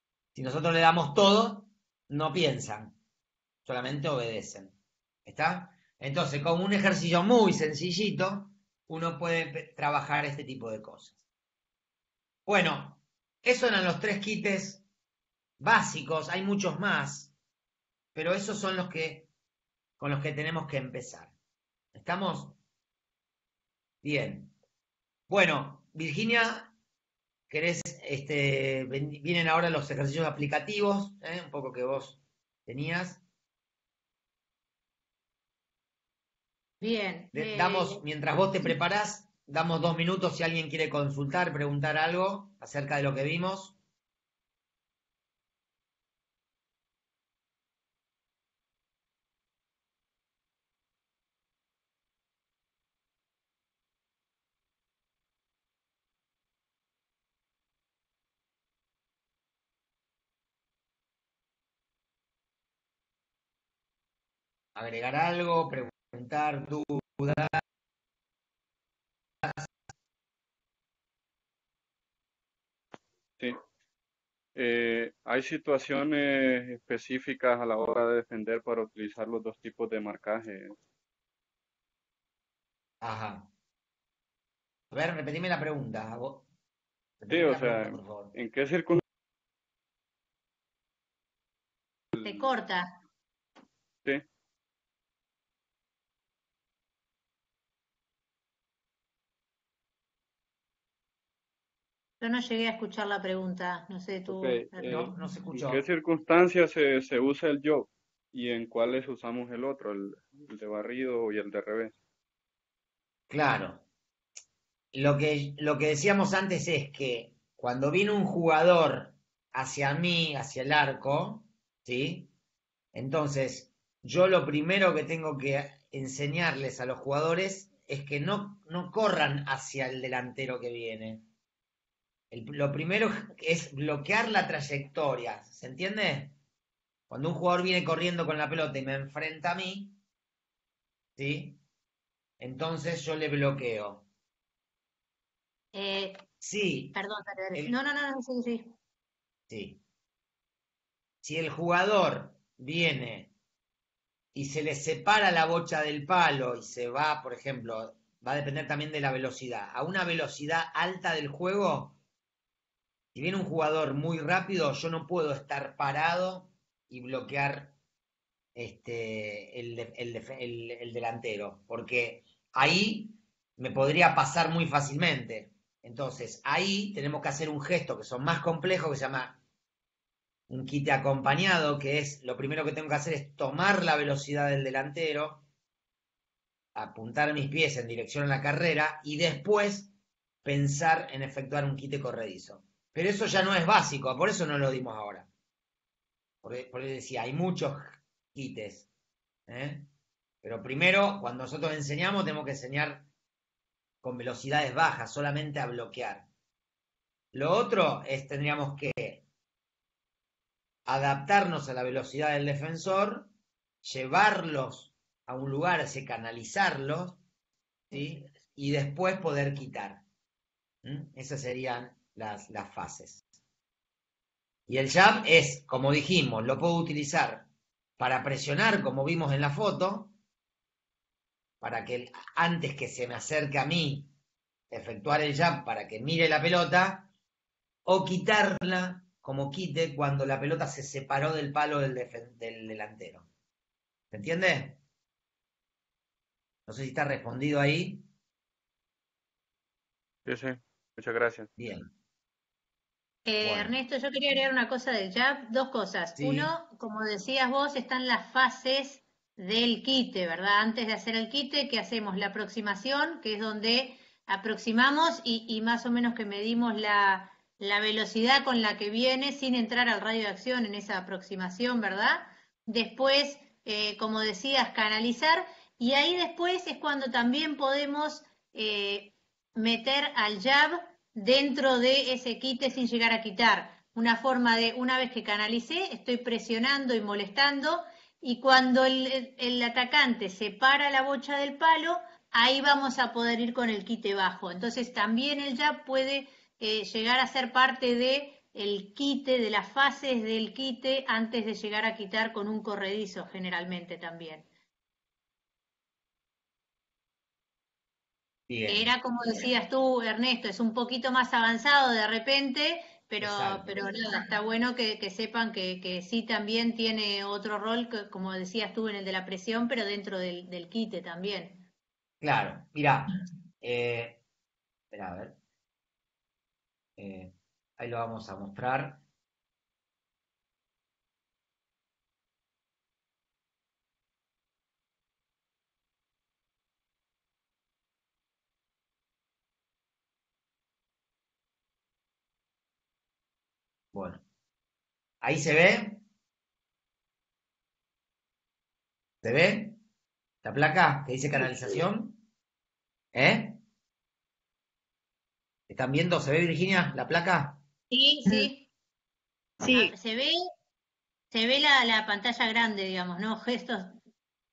Si nosotros le damos todo, no piensan, solamente obedecen. ¿Está? Entonces, con un ejercicio muy sencillito, uno puede trabajar este tipo de cosas. Bueno, esos eran los tres kits básicos, hay muchos más, pero esos son los que con los que tenemos que empezar. ¿Estamos? Bien. Bueno, Virginia, querés, este, vienen ahora los ejercicios aplicativos, ¿eh? un poco que vos tenías. Bien. Le eh, damos, mientras vos te preparás, damos dos minutos si alguien quiere consultar, preguntar algo acerca de lo que vimos. agregar algo, preguntar, dudas. Sí. Eh, hay situaciones específicas a la hora de defender para utilizar los dos tipos de marcaje. Ajá. A ver, repetime la pregunta. Sí, o sea, ¿en qué circunstancias? Se corta. Sí. Yo no llegué a escuchar la pregunta, no sé tú. Eh, No, no se escuchó. ¿En qué circunstancias se, se usa el yo y en cuáles usamos el otro, el, el de barrido y el de revés? Claro. Lo que, lo que decíamos antes es que cuando viene un jugador hacia mí, hacia el arco, ¿sí? Entonces, yo lo primero que tengo que enseñarles a los jugadores es que no, no corran hacia el delantero que viene. El- lo primero es bloquear la trayectoria, ¿se entiende? Cuando un jugador viene corriendo con la pelota y me enfrenta a mí, ¿sí? Entonces yo le bloqueo. Eh, Sí, perdón, perdón. El- No, no, no, no, sí, sí. sí. Si el jugador viene y se le separa la bocha del palo y se va, por ejemplo, va a depender también de la velocidad. A una velocidad alta del juego, si viene un jugador muy rápido, yo no puedo estar parado y bloquear este, el, delantero, porque ahí me podría pasar muy fácilmente. Entonces, ahí tenemos que hacer un gesto que son más complejos, que se llama un quite acompañado, que es lo primero que tengo que hacer es tomar la velocidad del delantero, apuntar mis pies en dirección a la carrera y después pensar en efectuar un quite corredizo. Pero eso ya no es básico, por eso no lo dimos ahora. Porque, porque decía, hay muchos quites. ¿eh? Pero primero, cuando nosotros enseñamos, tenemos que enseñar con velocidades bajas, solamente a bloquear. Lo otro es, tendríamos que adaptarnos a la velocidad del defensor, llevarlos a un lugar, ese canalizarlos, ¿sí? y después poder quitar. ¿Mm? Esas serían las, las fases. Y el jab es, como dijimos, lo puedo utilizar para presionar, como vimos en la foto, para que antes que se me acerque a mí, efectuar el jab para que mire la pelota, o quitarla como quite cuando la pelota se separó del palo del, del delantero. ¿Se entiende? No sé si está respondido ahí. Sí, sí. Muchas gracias. Bien. Eh, Bueno. Ernesto, yo quería agregar una cosa del jab, dos cosas. Sí. Uno, como decías vos, están las fases del quite, ¿verdad? Antes de hacer el quite, que hacemos la aproximación, que es donde aproximamos y, y más o menos que medimos la, la velocidad con la que viene sin entrar al radio de acción en esa aproximación, ¿verdad? Después, eh, como decías, canalizar y ahí después es cuando también podemos eh, meter al jab dentro de ese quite sin llegar a quitar. Una forma de, una vez que canalicé, estoy presionando y molestando, y cuando el, el- atacante separa la bocha del palo, ahí vamos a poder ir con el quite bajo. Entonces también el jab puede eh, llegar a ser parte de el quite, de las fases del quite antes de llegar a quitar con un corredizo generalmente también. Bien. Era como decías tú, Ernesto, es un poquito más avanzado de repente, pero, Exacto. pero nada, está bueno que, que sepan que, que sí también tiene otro rol, que, como decías tú, en el de la presión, pero dentro del, del quite también. Claro, mira, eh, espera, a ver. Eh, ahí lo vamos a mostrar. Bueno. ¿Ahí se ve? ¿Se ve? ¿La placa que dice canalización? ¿Eh? ¿Están viendo? ¿Se ve, Virginia, la placa? Sí, sí. Sí. Ah, se ve, se ve la, la pantalla grande, digamos, ¿no? Gestos.